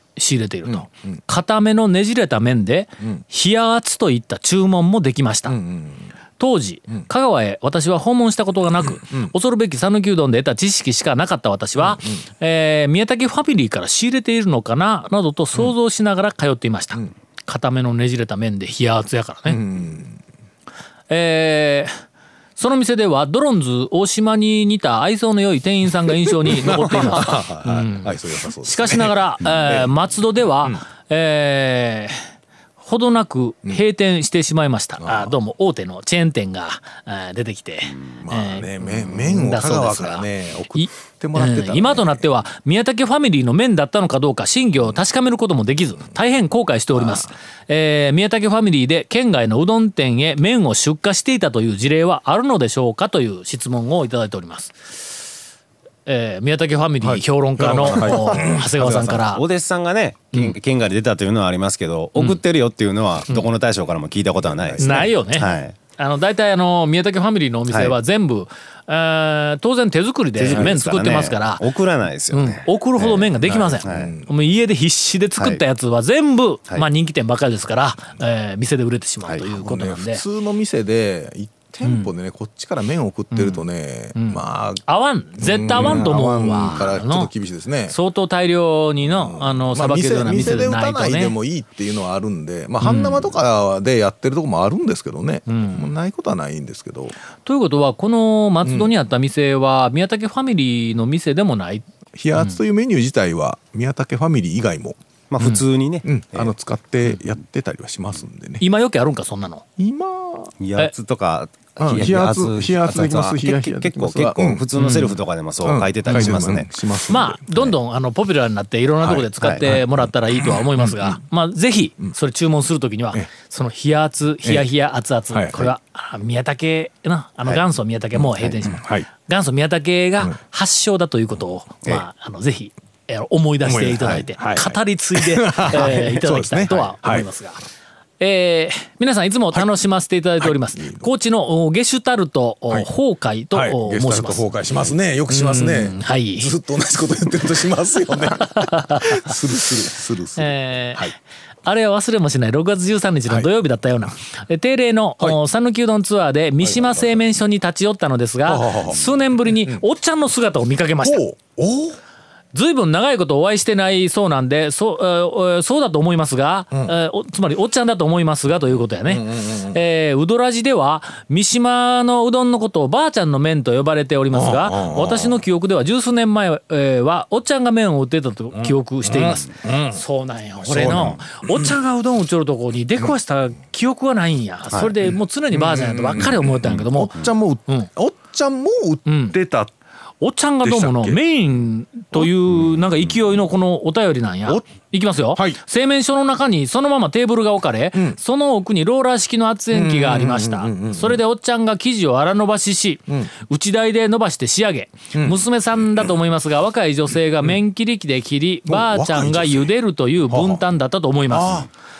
仕入れていると、固めのねじれた麺で、冷圧といった注文もできました、当時、香川へ私は訪問したことがなく、恐るべき讃岐うどんで得た知識しかなかった私は、えー宮崎ファミリーから仕入れているのかななどと想像しながら通っていました、固めのねじれた麺で冷圧やからね、えーその店ではドロンズ大島に似た愛想の良い店員さんが印象に残っていますはいはいそう良 さそうですしかしながら、えー松戸では、えーほどなく閉店してしまいました、あーどうも大手のチェーン店がえー出てきて、まあえねー麺麺をだ香そうで川すかがらね送いってもらってたらうねん今となっては宮武ファミリーの麺だったのかどうか真偽を確かめることもできず大変後悔しております、えー宮武ファミリーで県外のうどん店へ麺を出荷していたという事例はあるのでしょうかという質問をいただいております、えー宮武ファミリー評論家の、評論家はいお長谷川さんからお弟子さんがね県県外に出たというのはありますけど送ってるよっていうのはどこの大将からも聞いたことはないですね。ないよねはい。あの大体あの宮崎ファミリーのお店はは全部、えー当然手作りで手作りで麺す作ってますから、ね送らないですうよんね、、 送るほど麺ができません、はいはいもう家で必死で作ったやつは全部、はいまあ、人気店ばかりですから、えー店で売れてしまはういということねなんで、普通の店で一店舗でね、こっちから麺を送ってるとね、まあ合わん絶対合わんと思うわ合からちょっと厳しいですね相当大量にのあのまさあばけるような店店でで打なたいとないでねもいいっていうのはあるんで、まあ、半生とかでやってるとこもあるんですけどね、もうないことはないんですけどということはこの松戸にあった店は宮武ファミリーの店でもない冷や圧というメニュー自体は宮武ファミリー以外も、まあ普通にね、うんあの使ってやってたりはしますんでね、今よくあるんかそんなの今冷圧とかうん冷圧冷圧できます冷や冷やで結きま構すわ結う構ん普通のセルフとかでもそう書いてたりしますねうん、しますんでまあどんどんあのポピュラーになっていろんなところで使っはいてもらったらいいとは思いますが、まあぜひそれ注文するときにはええその冷や熱冷や冷や熱は々いこれはあ宮武なあの元祖宮武もう閉店しますはい元祖宮武が発祥だということをまああのぜひえー思い出していただいて思い出はいはい語り継い でえーいただきたいとは思いますが。えー皆さんいつも楽しませていただいております、高知のおゲシュタルト、おはい崩壊と、はいおゲ申スしタルトます崩壊しますねよくしますねうんはいずっと同じこと言ってるとしますよね するするするする、えーあれは忘れもしない6月13日の土曜日だったような、え定例のはいお讃岐、うどんツアーで三島製麺所に立ち寄ったのですが、はいはいはい数年ぶりにおっちゃんの姿を見かけました、おうおうずいぶん長いことお会いしてないそうなんでそう,えー、えーそうだと思いますが、えーおつまりおっちゃんだと思いますがということやね、えーうどらじでは三島のうどんのことをばあちゃんの麺と呼ばれておりますが私の記憶では十数年前はえーはおっちゃんが麺を売ってたと記憶しています、そうなんや俺のおっちゃんがうどんを売っちょるとこに出くわした記憶はないんや、それでもう常にばあちゃんやとばっかり思ってたんやけども、おっちゃんも、うんおっちゃんも売ってた、おっちゃんがどうものでしたっけメインというなんか勢いのこのお便りなんやお。いきますよ、はい製麺所の中にそのままテーブルが置かれ、その奥にローラー式の圧煙機がありましたそれでおっちゃんが生地を荒伸ばしし、打ち台で伸ばして仕上げ、娘さんだと思いますが若い女性が麺切り機で切り、ばあちゃんが茹でるという分担だったと思います。